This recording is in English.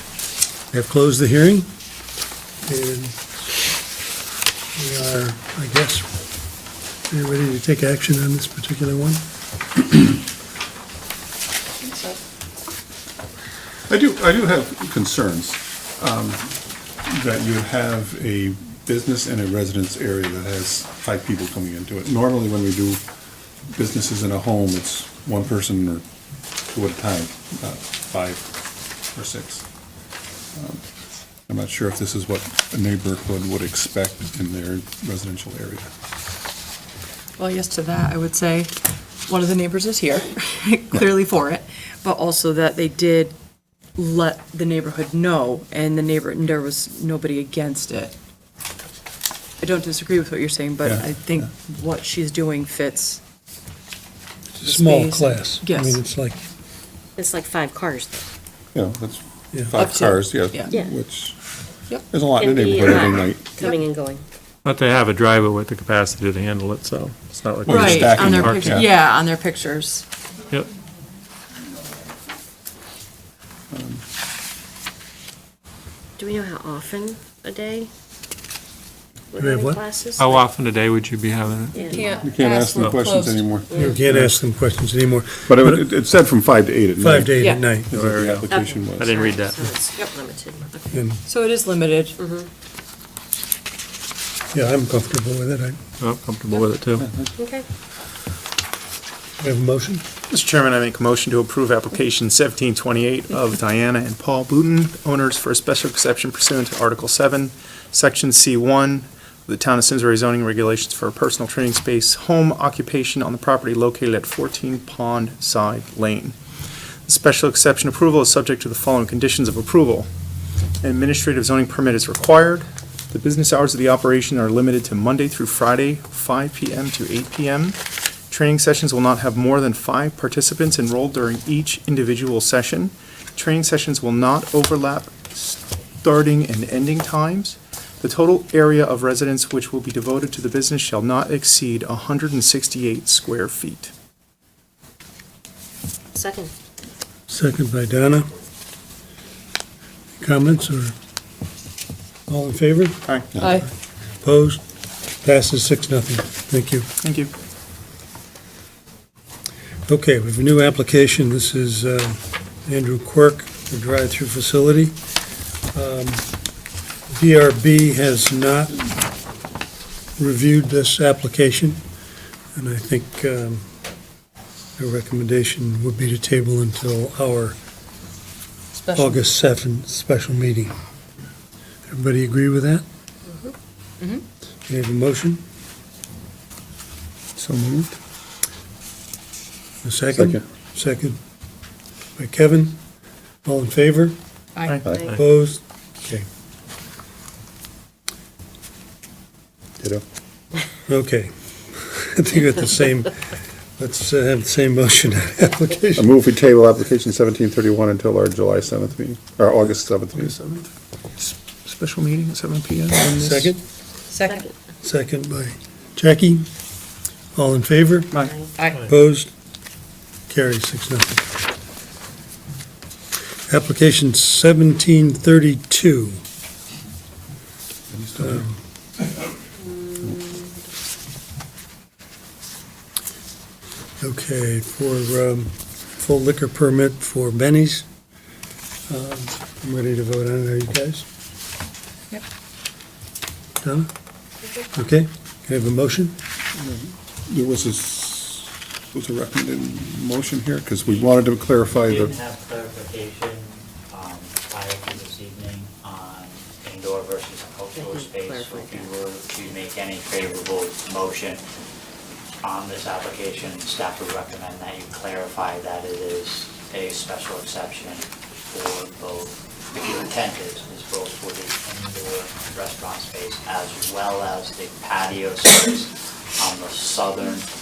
have closed the hearing, and we are, I guess, we are ready to take action on this particular one? I do, I do have concerns um, that you have a business and a residence area that has five people coming into it. Normally, when we do businesses in a home, it's one person or two at a time, not five or six. Um, I'm not sure if this is what a neighborhood would expect in their residential area. Well, yes to that, I would say, one of the neighbors is here, clearly for it, but also that they did let the neighborhood know, and the neighbor, and there was nobody against it. I don't disagree with what you're saying, but Yeah, I think what she's doing fits. It's a Small Space. class. I Yes. mean, it's like, It's like five cars. You know, that's Yeah. five Up to- cars, yeah. yeah, Yeah. which, Yep. there's a lot in Can the be, neighborhood every uh, night. Coming and going. But they have a driver with the capacity to handle it, so it's not like. Well, you're Right, on stacking their them, picture, yeah. yeah, on their pictures. Yep. Do we know how often a day? we're Do we have having what? Classes? How often a day would you be having it? Yeah. You can't ask them questions anymore. you can't ask them questions anymore. But it, it said from five to eight at night. Five to eight at Yeah. night. is what the application I was. didn't read that. So it's limited. Okay. And, So it is limited. yeah, I'm comfortable with it. I I'm Oh, comfortable with it, too. Okay. have a motion. Mr. Chairman, I make a motion to approve application 1728 of Diana and Paul Booton, owners for a special exception pursuant to Article 7, Section C1, of the Town of Simsbury zoning regulations for a personal training space, home occupation on the property located at 14 Pond Side Lane. The Special exception approval is subject to the following conditions of approval. An administrative zoning permit is required. The business hours of the operation are limited to Monday through Friday, 5 PM to 8 PM. Training sessions will not have more than five participants enrolled during each individual session. Training sessions will not overlap starting and ending times. The total area of residence which will be devoted to the business shall not exceed 168 square feet. Second. Second by Donna. Comments or all in favor? All right, Aye. Opposed? Passes six, nothing. Thank you. thank you. Okay, we have a new application. This is uh, Andrew Quirk, the drive-through facility. Um, DRB has not reviewed this application, and I think um, their recommendation would be to table until our Special. August 7th special meeting. Everybody agree with that? Mhm. We have a motion, So moved. a second? Second. By Kevin, all in favor? Aye. Aye. Opposed? Okay, Ditto. okay. I think we got the same, let's uh, have the same motion on I application. move we table application seventeen thirty-one until our July seventh meeting, or August seventh meeting. 7th, special meeting at 7 PM. on this- Second? Second. Second by Jackie. All in favor? Aye. Aye. Opposed? Carries six, nothing. Application 1732. Um, Um, Okay, for um, full liquor permit for Benny's. Um, I'm ready to vote on it, are you guys? Yep. Donna? Okay, can I have a motion? There was a, s- was a recommended motion here, because we wanted to clarify We didn't the, have clarification um, prior to this evening on indoor versus outdoor Mhm, space. So clarified If you were to make any favorable motion on this application, staff would recommend that you clarify that it is a special exception for both, if your intent is, is both for the indoor restaurant space as well as the patio space on the southern